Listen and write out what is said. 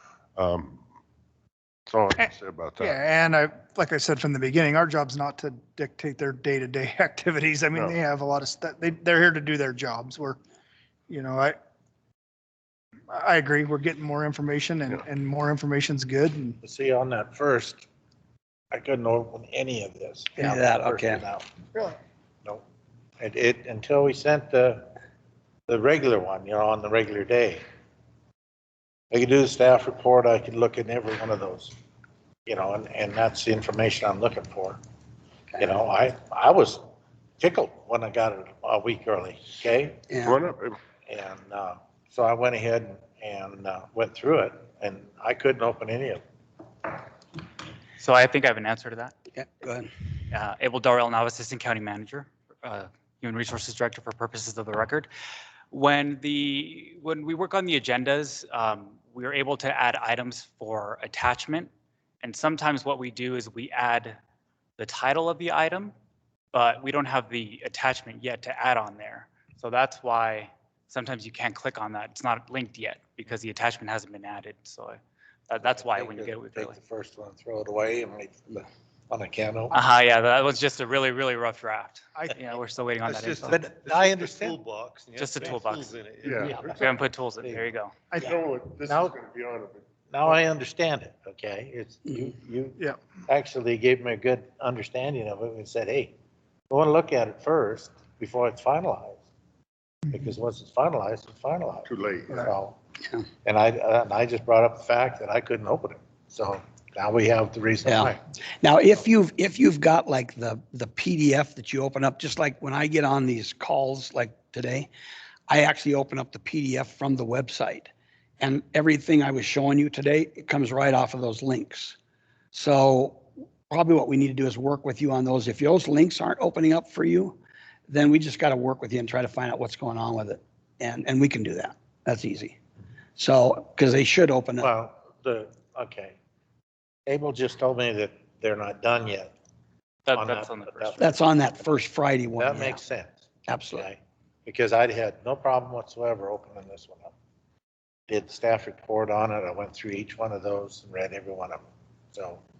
um, That's all I can say about that. Yeah, and I, like I said from the beginning, our job's not to dictate their day-to-day activities. I mean, No. they have a lot of stuff, they, they're here to do their jobs. We're, you know, I, I agree, we're getting more information and, Yeah. and more information's good and You See, on that first, I couldn't open any of this. Any of that, First okay. one out. Really? No. It, it, until we sent the, the regular one, you know, on the regular day. I could do the staff report, I could look at every one of those, you know, and, and that's the information I'm looking for. You know, I, I was tickled when I got it a week early, okay? Yeah, One up, uh, And uh, so I went ahead and uh, went through it, and I couldn't open any of it. So I think I have an answer to that. yeah, go ahead. Uh, Abel Darrell, now Assistant County Manager, uh, Human Resources Director for purposes of the record. When the, when we work on the agendas, um, we are able to add items for attachment. And sometimes what we do is we add the title of the item, but we don't have the attachment yet to add on there. So that's why sometimes you can't click on that. It's not linked yet because the attachment hasn't been added. So I- that- that's why when you get it weekly. Take the first one, throw it away, and wait for the- on a can opener. Uh-huh, yeah, that was just a really, really rough draft. I, Yeah, we're still waiting on It's that just info. a- But it's just I a understand. Toolbox. and you Just have a to put toolbox. tools in it. Yeah. We haven't put tools in, there you go. I, You know what, this is Now- going to be on it, but Now I understand it, okay? It's, Mhm. you Yeah. actually gave me a good understanding of it and said, hey, I want to look at it first before it's finalized. Because once it's finalized, it's finalized. too late. So, Yeah. and I, and I just brought up the fact that I couldn't open it. So now we have the reason Yeah. why. Now, if you've, if you've got like the, the PDF that you open up, just like when I get on these calls like today, I actually open up the PDF from the website. And everything I was showing you today, it comes right off of those links. So probably what we need to do is work with you on those. If those links aren't opening up for you, then we just got to work with you and try to find out what's going on with it. And, and we can do that. That's easy. So, because they should open up. Well, the, okay. Abel just told me that they're not done yet. That, on that's that- on the that- first. That's on that first Friday one. That yeah. makes sense. Absolutely. Okay, because I'd had no problem whatsoever opening this one up. Did the staff report on it, I went through each one of those and read every one of them, so.